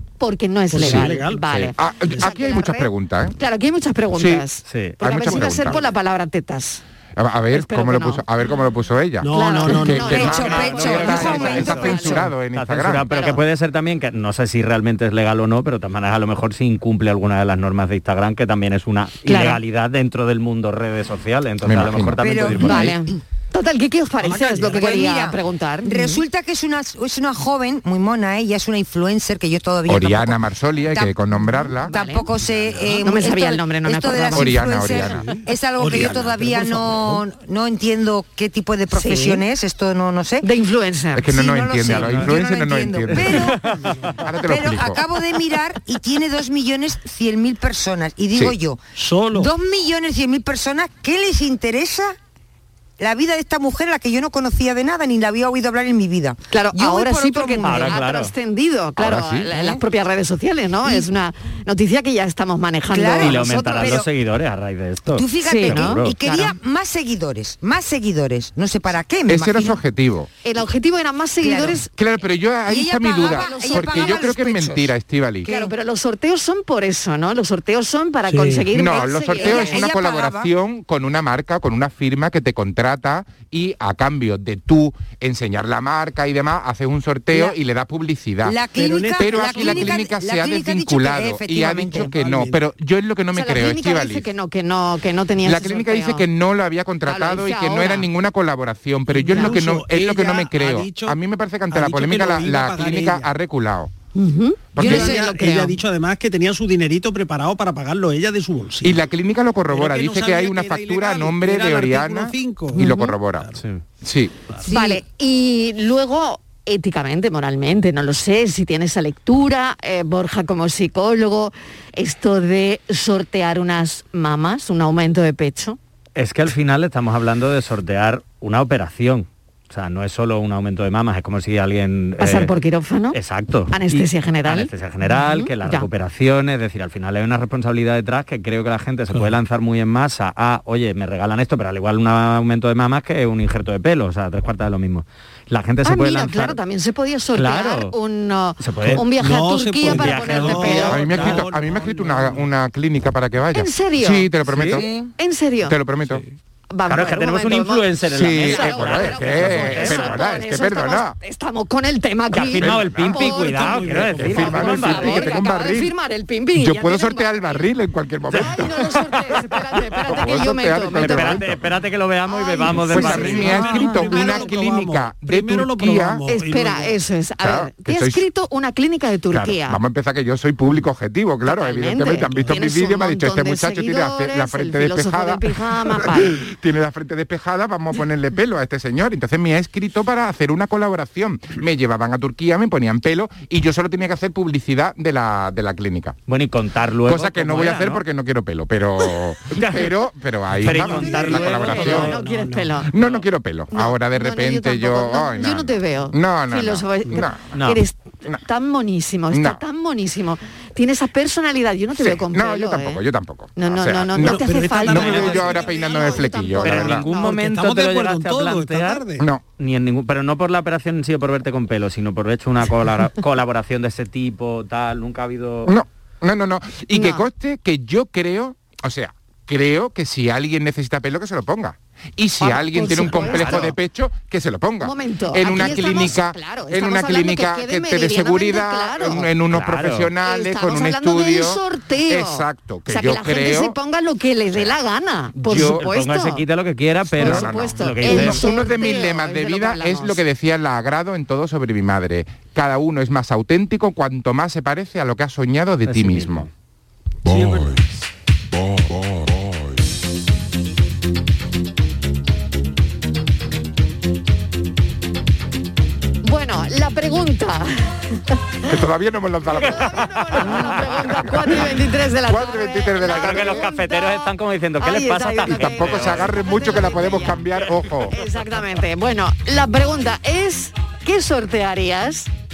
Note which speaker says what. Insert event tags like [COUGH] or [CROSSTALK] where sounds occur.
Speaker 1: Porque no es Pues legal. Vale.
Speaker 2: Sí. Ah, aquí hay muchas preguntas, ¿eh?
Speaker 1: Claro, aquí hay muchas preguntas.
Speaker 2: Sí, sí.
Speaker 1: Porque
Speaker 2: Hay
Speaker 1: a
Speaker 2: muchas
Speaker 1: veces va a ser
Speaker 2: preguntas.
Speaker 1: por la palabra tetas.
Speaker 2: A a ver
Speaker 1: Espero
Speaker 2: cómo
Speaker 1: que
Speaker 2: lo
Speaker 1: no.
Speaker 2: puso, Pues a ver cómo lo puso ella.
Speaker 1: No, no, no,
Speaker 2: Que-
Speaker 1: no,
Speaker 2: que
Speaker 1: no,
Speaker 2: mama,
Speaker 1: pecho,
Speaker 2: no,
Speaker 1: pecho,
Speaker 2: está-
Speaker 1: dijo
Speaker 2: está
Speaker 1: aumento.
Speaker 2: censurado en
Speaker 3: Está
Speaker 2: Instagram.
Speaker 3: censurado, pero que puede ser también que no sé si realmente es legal o no, pero también a lo mejor si incumple alguna de las normas de Instagram, que también es una
Speaker 1: Claro.
Speaker 3: ilegalidad dentro del mundo redes sociales. Entonces
Speaker 2: Me
Speaker 3: a lo mejor
Speaker 2: imagino.
Speaker 3: también puede ir por ahí.
Speaker 1: Vale. Total, ¿qué, qué os parece? Es lo que
Speaker 4: Pues
Speaker 1: quería
Speaker 4: mira,
Speaker 1: preguntar.
Speaker 4: Resulta que es una, es una joven, muy mona, ¿eh? ella es una influencer que yo todavía
Speaker 2: Oriana Marsoli, hay que nombrarla.
Speaker 4: tampoco sé eh,
Speaker 1: No me
Speaker 4: esto-
Speaker 1: sabía el nombre, no me
Speaker 4: esto de las
Speaker 2: acordaba. Oriana,
Speaker 4: influencers
Speaker 2: Oriana.
Speaker 4: es algo que
Speaker 2: Oriana,
Speaker 4: yo todavía no, no entiendo qué tipo de profesión
Speaker 1: Sí.
Speaker 4: es esto no no sé
Speaker 1: de influencer
Speaker 2: Es que no nos entiende, a los influencers no, nos
Speaker 4: entiendo.
Speaker 2: entienden. Ahora te lo
Speaker 4: pero
Speaker 2: explico.
Speaker 4: acabo de mirar y tiene 2 millones cien mil personas y digo
Speaker 2: Sí.
Speaker 4: yo
Speaker 5: Solo.
Speaker 4: 2 millones cien mil personas qué les interesa la vida de esta mujer a la que yo no conocía de nada ni la había oído hablar en mi vida.
Speaker 1: Claro,
Speaker 4: Yo voy
Speaker 1: ahora
Speaker 4: por
Speaker 1: sí
Speaker 4: otro
Speaker 1: porque
Speaker 4: mundo.
Speaker 1: ha trascendido, claro,
Speaker 3: Ahora sí.
Speaker 1: la- en las propias redes sociales, ¿no? Es una noticia que ya estamos manejando.
Speaker 3: y le
Speaker 1: nosotros.
Speaker 3: aumentarán los seguidores a raíz de esto.
Speaker 4: Tú fíjate, que-
Speaker 3: Seguro.
Speaker 4: y quería más seguidores, más seguidores, no sé para qué, me
Speaker 2: Ese era su
Speaker 4: imagino.
Speaker 2: objetivo.
Speaker 1: El objetivo era más seguidores.
Speaker 2: Claro, pero yo ahí
Speaker 1: Y ella
Speaker 2: está mi duda,
Speaker 1: pagaba- ella
Speaker 2: porque yo
Speaker 1: pagaba
Speaker 2: creo
Speaker 1: los
Speaker 2: que es
Speaker 1: pechos.
Speaker 2: mentira, Estivali.
Speaker 1: Claro, pero los sorteos son por eso, ¿no? Los sorteos son para conseguir
Speaker 2: No,
Speaker 1: más
Speaker 2: los
Speaker 1: seguidores.
Speaker 2: sorteos es una colaboración con una marca, con una firma que te contrata y a cambio de tú enseñar la marca y demás, haces un sorteo
Speaker 4: La-
Speaker 2: y le das publicidad.
Speaker 4: la
Speaker 2: Pero
Speaker 4: clínica-
Speaker 2: pero
Speaker 4: la
Speaker 2: aquí la
Speaker 4: clínica-
Speaker 2: clínica
Speaker 4: la
Speaker 2: se ha
Speaker 4: clínica ha dicho que
Speaker 2: desvinculado y ha
Speaker 4: efectivamente.
Speaker 2: dicho que no, pero yo es lo que no
Speaker 1: O
Speaker 2: me
Speaker 1: sea,
Speaker 2: creo,
Speaker 1: la clínica
Speaker 2: Estivali.
Speaker 1: dice que no, que no, que no tenía
Speaker 2: La
Speaker 1: ese
Speaker 2: clínica
Speaker 1: sorteo.
Speaker 2: dice que no lo había
Speaker 1: Ah, lo
Speaker 2: contratado y
Speaker 1: dice
Speaker 2: que no
Speaker 1: ahora.
Speaker 2: era ninguna colaboración, pero yo es lo que no es lo que no me creo. a mí me parece que ante
Speaker 5: ha
Speaker 2: la
Speaker 5: dicho que
Speaker 2: polémica la,
Speaker 5: lo iba
Speaker 2: la
Speaker 5: a pagar
Speaker 2: clínica
Speaker 5: ella. Ah,
Speaker 2: ha reculado.
Speaker 5: Porque
Speaker 2: no sé,
Speaker 5: ella,
Speaker 2: lo creo.
Speaker 5: ella ha dicho además que tenía su dinerito preparado para pagarlo ella de su bolsillo.
Speaker 2: Y la clínica lo corrobora,
Speaker 5: Pero que no
Speaker 2: dice que hay
Speaker 5: sabía
Speaker 2: una
Speaker 5: que era
Speaker 2: factura a
Speaker 5: ilegal,
Speaker 2: nombre
Speaker 5: era
Speaker 2: de
Speaker 5: el artículo
Speaker 2: Oriana
Speaker 5: cinco.
Speaker 2: y lo
Speaker 5: Ujú.
Speaker 2: corrobora. Sí.
Speaker 1: Vale, y luego éticamente, moralmente, no lo sé, si tiene esa lectura, eh, Borja como psicólogo, esto de sortear unas mamas, un aumento de pecho.
Speaker 3: Es que al final estamos hablando de sortear una operación. O sea, no es solo un aumento de mamas, es como si alguien...
Speaker 1: Pasar
Speaker 3: eh,
Speaker 1: por quirófano.
Speaker 3: Exacto.
Speaker 1: Anestesia
Speaker 3: Y-
Speaker 1: general.
Speaker 3: Anestesia general,
Speaker 1: Ujú,
Speaker 3: que la
Speaker 1: ya.
Speaker 3: recuperación, es decir, al final hay una responsabilidad detrás que creo que la gente se puede lanzar muy en masa a, oye, me regalan esto, pero al igual un aumento de mamas que un injerto de pelo, o sea, tres cuartas de lo mismo. La gente se
Speaker 1: ah,
Speaker 3: puede
Speaker 1: mira,
Speaker 3: lanzar...
Speaker 1: claro, también se podía sortear
Speaker 3: Claro.
Speaker 1: un, uh,
Speaker 3: Se puede.
Speaker 1: un viaje
Speaker 3: No,
Speaker 1: a
Speaker 3: se
Speaker 1: Turquía
Speaker 3: puede.
Speaker 1: para
Speaker 3: Viaje
Speaker 1: ponerte
Speaker 2: No,
Speaker 1: pelo.
Speaker 2: a mí me ha escrito, a mí me ha escrito una, una clínica para que vaya.
Speaker 1: ¿En serio?
Speaker 2: Sí, te lo prometo.
Speaker 1: ¿En serio?
Speaker 2: Te lo prometo.
Speaker 1: Vamos
Speaker 3: Claro, es
Speaker 1: a
Speaker 3: que
Speaker 1: ver,
Speaker 3: tenemos un
Speaker 1: momento, vamos.
Speaker 3: influencer en la
Speaker 2: Sí,
Speaker 3: mesa.
Speaker 2: eh, bueno, es que,
Speaker 1: Eso,
Speaker 2: perdona,
Speaker 1: con
Speaker 2: es que
Speaker 1: eso estamos-
Speaker 2: perdona.
Speaker 1: Estamos con el tema
Speaker 3: Que ha
Speaker 1: aquí.
Speaker 3: firmado el Pimpi,
Speaker 1: Por
Speaker 3: cuidado,
Speaker 1: favor,
Speaker 3: quiero decir.
Speaker 2: He firmado
Speaker 3: por
Speaker 2: el
Speaker 3: favor,
Speaker 2: Pimpi, que tengo un
Speaker 1: acaba de
Speaker 2: barril.
Speaker 1: firmar el Pimpi,
Speaker 2: Yo puedo
Speaker 1: ya tiene un
Speaker 2: sortear el barril en cualquier momento.
Speaker 1: Espérate que yo meto,
Speaker 2: sortear,
Speaker 1: meto.
Speaker 2: espérate.
Speaker 3: Espérate, espérate que lo veamos y bebamos del
Speaker 2: Pues a mí
Speaker 3: barril.
Speaker 2: me ha escrito una clínica de Turquía.
Speaker 1: Espera, eso es. A
Speaker 2: Claro,
Speaker 1: ver,
Speaker 2: que
Speaker 1: te ha
Speaker 2: sois-
Speaker 1: escrito una clínica de
Speaker 2: Claro,
Speaker 1: Turquía.
Speaker 2: vamos a empezar que yo soy público objetivo, claro, evidentemente. Han visto
Speaker 1: Tienes
Speaker 2: mis
Speaker 1: un
Speaker 2: vídeos, me han dicho, este
Speaker 1: montón de
Speaker 2: muchacho tiene la, la
Speaker 1: seguidores,
Speaker 2: frente
Speaker 1: el filósofo
Speaker 2: despejada.
Speaker 1: del pijama, pal.
Speaker 2: [LAUGHS] tiene la frente despejada, vamos a ponerle pelo a este señor. Entonces me ha escrito para hacer una colaboración. Me llevaban a Turquía, me ponían pelo y yo solo tenía que hacer publicidad de la, de la clínica.
Speaker 3: Bueno, y contar luego
Speaker 2: Cosa que no
Speaker 3: cómo
Speaker 2: voy a
Speaker 3: era,
Speaker 2: hacer
Speaker 3: ¿no?
Speaker 2: porque no quiero pelo,
Speaker 3: [LAUGHS]
Speaker 2: pero pero pero ahí
Speaker 3: Pero y
Speaker 2: vamos,
Speaker 3: contar
Speaker 2: la
Speaker 3: luego que
Speaker 2: colaboración.
Speaker 1: No quieres pelo.
Speaker 2: No, no quiero pelo. Ahora de repente yo, ay,
Speaker 1: Yo no te veo.
Speaker 2: No, no, no.
Speaker 1: filósofo.
Speaker 2: No, no.
Speaker 1: Eres tan monísimo, está
Speaker 2: No.
Speaker 1: tan monísimo. Tiene esa personalidad. Yo no te
Speaker 2: Sí,
Speaker 1: veo con
Speaker 2: no,
Speaker 1: pelo,
Speaker 2: yo tampoco,
Speaker 1: ¿eh?
Speaker 2: yo tampoco.
Speaker 1: No, no,
Speaker 2: O sea,
Speaker 1: no, no, no te hace falta.
Speaker 2: No me veo yo ahora peinándome el flequillo, la
Speaker 3: Pero en
Speaker 2: verdad.
Speaker 3: ningún
Speaker 1: No, porque
Speaker 3: momento
Speaker 1: estamos
Speaker 3: te
Speaker 1: de
Speaker 3: lo
Speaker 1: acuerdo en
Speaker 3: llegaste a
Speaker 1: todo, esta
Speaker 3: plantear.
Speaker 1: tarde.
Speaker 2: No.
Speaker 3: Ni en ningún, pero no por la operación en sí o por verte con pelo, sino por haber hecho
Speaker 2: [LAUGHS]
Speaker 3: una colabora- colaboración de ese tipo, tal, nunca ha habido...
Speaker 2: No, no, no, no. Y que
Speaker 3: No.
Speaker 2: coste que yo creo, o sea, creo que si alguien necesita pelo, que se lo ponga. Y si
Speaker 1: Vamos,
Speaker 2: alguien
Speaker 1: por
Speaker 2: tiene un
Speaker 1: supuesto.
Speaker 2: complejo
Speaker 1: Claro.
Speaker 2: de pecho, que se lo ponga.
Speaker 1: Momento,
Speaker 2: en
Speaker 1: aquí
Speaker 2: una
Speaker 1: estamos-
Speaker 2: clínica,
Speaker 1: claro,
Speaker 2: en
Speaker 1: estamos
Speaker 2: una
Speaker 1: hablando
Speaker 2: clínica
Speaker 1: que quede
Speaker 2: que, te dé
Speaker 1: meridianamente
Speaker 2: seguridad, en, en unos
Speaker 3: Claro.
Speaker 2: profesionales,
Speaker 1: Estamos
Speaker 2: con un
Speaker 1: hablando
Speaker 2: estudio.
Speaker 1: de un sorteo.
Speaker 2: Exacto, que
Speaker 1: o sea,
Speaker 2: yo
Speaker 1: que la
Speaker 2: creo.
Speaker 1: gente se ponga lo que le dé la gana, por
Speaker 2: Yo-
Speaker 1: supuesto.
Speaker 3: Ponga se quita lo que quiera, pero
Speaker 2: No, no, no.
Speaker 1: supuesto,
Speaker 3: lo que
Speaker 1: el
Speaker 3: dice-
Speaker 2: Uno- uno de mis lemas de vida es lo que decía la agrado en todo sobre mi madre. Cada uno es más auténtico cuanto más se parece a lo que has soñado de ti mismo.
Speaker 1: Bueno, la pregunta. [LAUGHS]
Speaker 2: Que [LAUGHS] todavía no hemos lanzado la pregunta.
Speaker 1: 4 y 23 de la tarde.
Speaker 2: de la
Speaker 3: Creo que los cafeteros están como diciendo, ¿qué
Speaker 1: Ahí
Speaker 3: les
Speaker 1: está,
Speaker 3: pasa a
Speaker 1: ahí
Speaker 3: esta
Speaker 1: está.
Speaker 3: gente?
Speaker 2: Tampoco se agarren mucho que la podemos cambiar, ojo.
Speaker 1: Exactamente. Bueno, la pregunta es, ¿qué sortearías?